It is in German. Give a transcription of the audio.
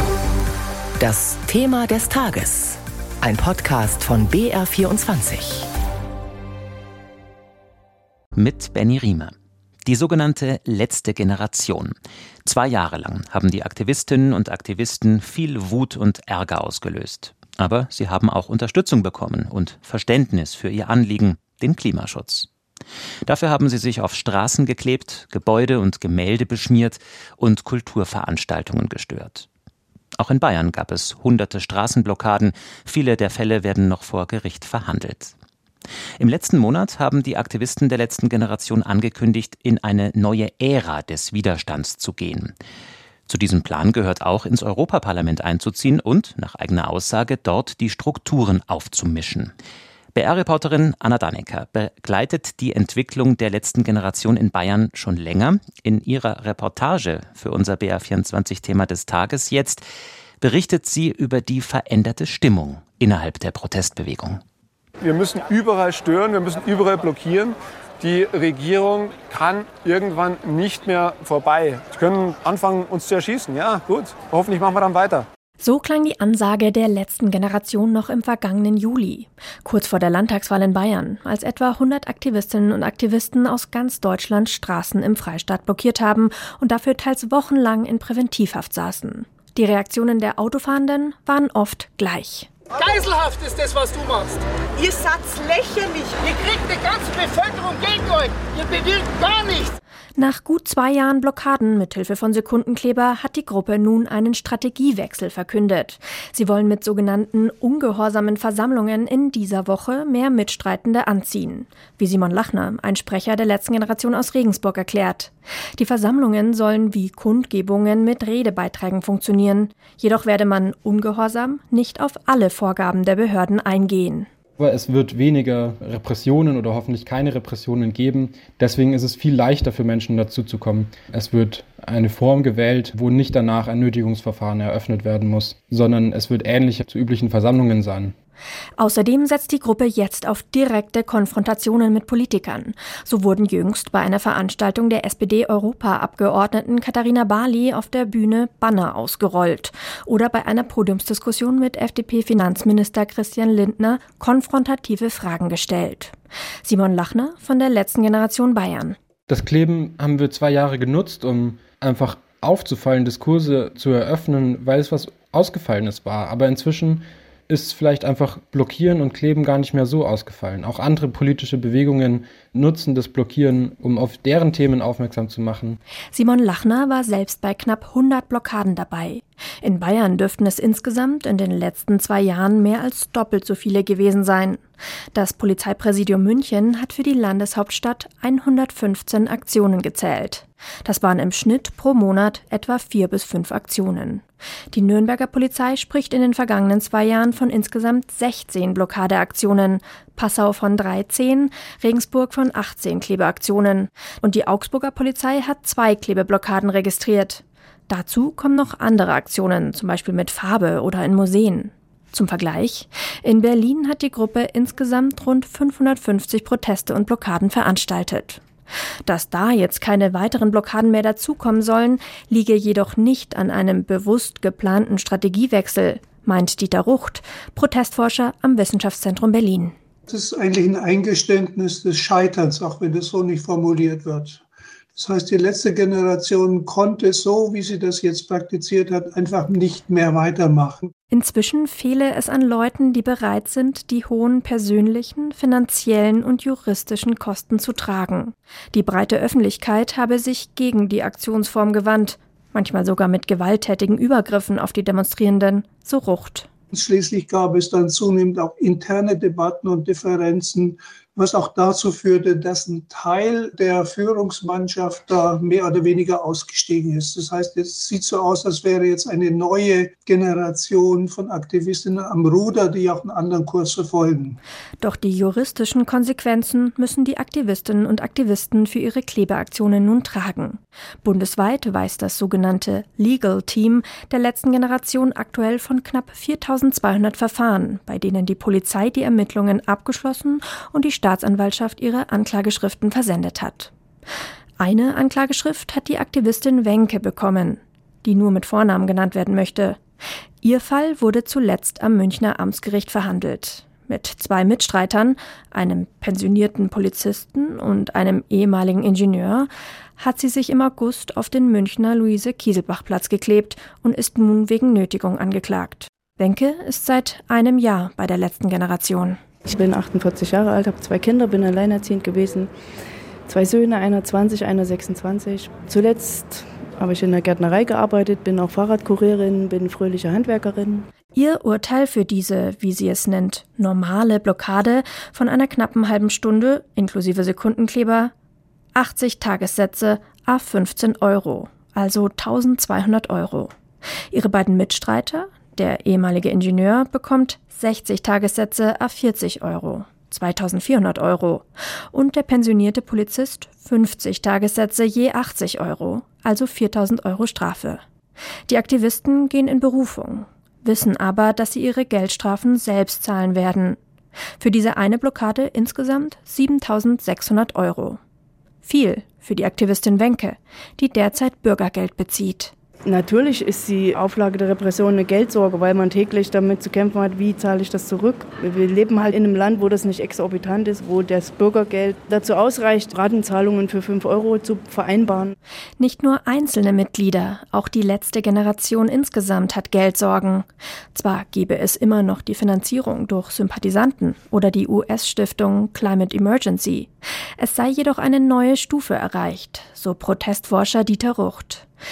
Das Thema des Tages. Ein Podcast von BR24. Mit Benny Riemer. Die sogenannte letzte Generation. Zwei Jahre lang haben die Aktivistinnen und Aktivisten viel Wut und Ärger ausgelöst. Aber sie haben auch Unterstützung bekommen und Verständnis für ihr Anliegen, den Klimaschutz. Dafür haben sie sich auf Straßen geklebt, Gebäude und Gemälde beschmiert und Kulturveranstaltungen gestört. Auch in Bayern gab es hunderte Straßenblockaden, viele der Fälle werden noch vor Gericht verhandelt. Im letzten Monat haben die Aktivisten der letzten Generation angekündigt, in eine neue Ära des Widerstands zu gehen. Zu diesem Plan gehört auch, ins Europaparlament einzuziehen und, nach eigener Aussage, dort die Strukturen aufzumischen. BR-Reporterin Anna Dannecker begleitet die Entwicklung der letzten Generation in Bayern schon länger. In ihrer Reportage für unser BR24-Thema des Tages jetzt berichtet sie über die veränderte Stimmung innerhalb der Protestbewegung. Wir müssen überall stören, wir müssen überall blockieren. Die Regierung kann irgendwann nicht mehr vorbei. Sie können anfangen, uns zu erschießen. Ja, gut. Hoffentlich machen wir dann weiter. So klang die Ansage der letzten Generation noch im vergangenen Juli, kurz vor der Landtagswahl in Bayern, als etwa 100 Aktivistinnen und Aktivisten aus ganz Deutschland Straßen im Freistaat blockiert haben und dafür teils wochenlang in Präventivhaft saßen. Die Reaktionen der Autofahrenden waren oft gleich. Geiselhaft ist das, was du machst. Ihr seid lächerlich. Ihr kriegt die ganze Bevölkerung gegen euch. Ihr bewirkt gar nichts. Nach gut zwei Jahren Blockaden mit Hilfe von Sekundenkleber hat die Gruppe nun einen Strategiewechsel verkündet. Sie wollen mit sogenannten ungehorsamen Versammlungen in dieser Woche mehr Mitstreitende anziehen, wie Simon Lachner, ein Sprecher der letzten Generation aus Regensburg, erklärt. Die Versammlungen sollen wie Kundgebungen mit Redebeiträgen funktionieren. Jedoch werde man ungehorsam nicht auf alle Vorgaben der Behörden eingehen. Aber es wird weniger Repressionen oder hoffentlich keine Repressionen geben. Deswegen ist es viel leichter für Menschen dazu zu kommen. Es wird eine Form gewählt, wo nicht danach ein Nötigungsverfahren eröffnet werden muss, sondern es wird ähnlich zu üblichen Versammlungen sein. Außerdem setzt die Gruppe jetzt auf direkte Konfrontationen mit Politikern. So wurden jüngst bei einer Veranstaltung der SPD-Europaabgeordneten Katharina Barley auf der Bühne Banner ausgerollt. Oder bei einer Podiumsdiskussion mit FDP-Finanzminister Christian Lindner konfrontative Fragen gestellt. Simon Lachner von der letzten Generation Bayern. Das Kleben haben wir zwei Jahre genutzt, um einfach aufzufallen, Diskurse zu eröffnen, weil es was Ausgefallenes war. Aber inzwischen ist vielleicht einfach Blockieren und Kleben gar nicht mehr so ausgefallen. Auch andere politische Bewegungen nutzen das Blockieren, um auf deren Themen aufmerksam zu machen. Simon Lachner war selbst bei knapp 100 Blockaden dabei. In Bayern dürften es insgesamt in den letzten zwei Jahren mehr als doppelt so viele gewesen sein. Das Polizeipräsidium München hat für die Landeshauptstadt 115 Aktionen gezählt. Das waren im Schnitt pro Monat etwa vier bis fünf Aktionen. Die Nürnberger Polizei spricht in den vergangenen zwei Jahren von insgesamt 16 Blockadeaktionen, Passau von 13, Regensburg von 18 Klebeaktionen. Und die Augsburger Polizei hat zwei Klebeblockaden registriert. Dazu kommen noch andere Aktionen, zum Beispiel mit Farbe oder in Museen. Zum Vergleich, in Berlin hat die Gruppe insgesamt rund 550 Proteste und Blockaden veranstaltet. Dass da jetzt keine weiteren Blockaden mehr dazukommen sollen, liege jedoch nicht an einem bewusst geplanten Strategiewechsel, meint Dieter Rucht, Protestforscher am Wissenschaftszentrum Berlin. Das ist eigentlich ein Eingeständnis des Scheiterns, auch wenn das so nicht formuliert wird. Das heißt, die letzte Generation konnte so, wie sie das jetzt praktiziert hat, einfach nicht mehr weitermachen. Inzwischen fehle es an Leuten, die bereit sind, die hohen persönlichen, finanziellen und juristischen Kosten zu tragen. Die breite Öffentlichkeit habe sich gegen die Aktionsform gewandt, manchmal sogar mit gewalttätigen Übergriffen auf die Demonstrierenden, so Rucht. Schließlich gab es dann zunehmend auch interne Debatten und Differenzen was auch dazu führte, dass ein Teil der Führungsmannschaft da mehr oder weniger ausgestiegen ist. Das heißt, es sieht so aus, als wäre jetzt eine neue Generation von Aktivistinnen am Ruder, die auch einen anderen Kurs verfolgen. Doch die juristischen Konsequenzen müssen die Aktivistinnen und Aktivisten für ihre Klebeaktionen nun tragen. Bundesweit weiß das sogenannte Legal Team der letzten Generation aktuell von knapp 4200 Verfahren, bei denen die Polizei die Ermittlungen abgeschlossen und die Staatsanwaltschaft ihre Anklageschriften versendet hat. Eine Anklageschrift hat die Aktivistin Wenke bekommen. die nur mit Vornamen genannt werden möchte. Ihr Fall wurde zuletzt am Münchner Amtsgericht verhandelt. Mit zwei Mitstreitern, einem pensionierten Polizisten und einem ehemaligen Ingenieur, hat sie sich im August auf den Münchner Luise-Kieselbach-Platz geklebt und ist nun wegen Nötigung angeklagt. Wenke ist seit einem Jahr bei der letzten Generation. Ich bin 48 Jahre alt, habe zwei Kinder, bin alleinerziehend gewesen. Zwei Söhne, einer 20, einer 26. Zuletzt habe ich in der Gärtnerei gearbeitet, bin auch Fahrradkurierin, bin fröhliche Handwerkerin. Ihr Urteil für diese, wie sie es nennt, normale Blockade von einer knappen halben Stunde inklusive Sekundenkleber 80 Tagessätze a 15 Euro, also 1200 Euro. Ihre beiden Mitstreiter, der ehemalige Ingenieur, bekommt 60 Tagessätze a 40 Euro, 2400 Euro. Und der pensionierte Polizist 50 Tagessätze je 80 Euro, also 4000 Euro Strafe. Die Aktivisten gehen in Berufung, wissen aber, dass sie ihre Geldstrafen selbst zahlen werden. Für diese eine Blockade insgesamt 7600 Euro. Viel für die Aktivistin Wenke, die derzeit Bürgergeld bezieht. Natürlich ist die Auflage der Repression eine Geldsorge, weil man täglich damit zu kämpfen hat, wie zahle ich das zurück. Wir leben halt in einem Land, wo das nicht exorbitant ist, wo das Bürgergeld dazu ausreicht, Ratenzahlungen für 5 Euro zu vereinbaren. Nicht nur einzelne Mitglieder, auch die letzte Generation insgesamt hat Geldsorgen. Zwar gebe es immer noch die Finanzierung durch Sympathisanten oder die US-Stiftung Climate Emergency. Es sei jedoch eine neue Stufe erreicht, so Protestforscher Dieter Rucht.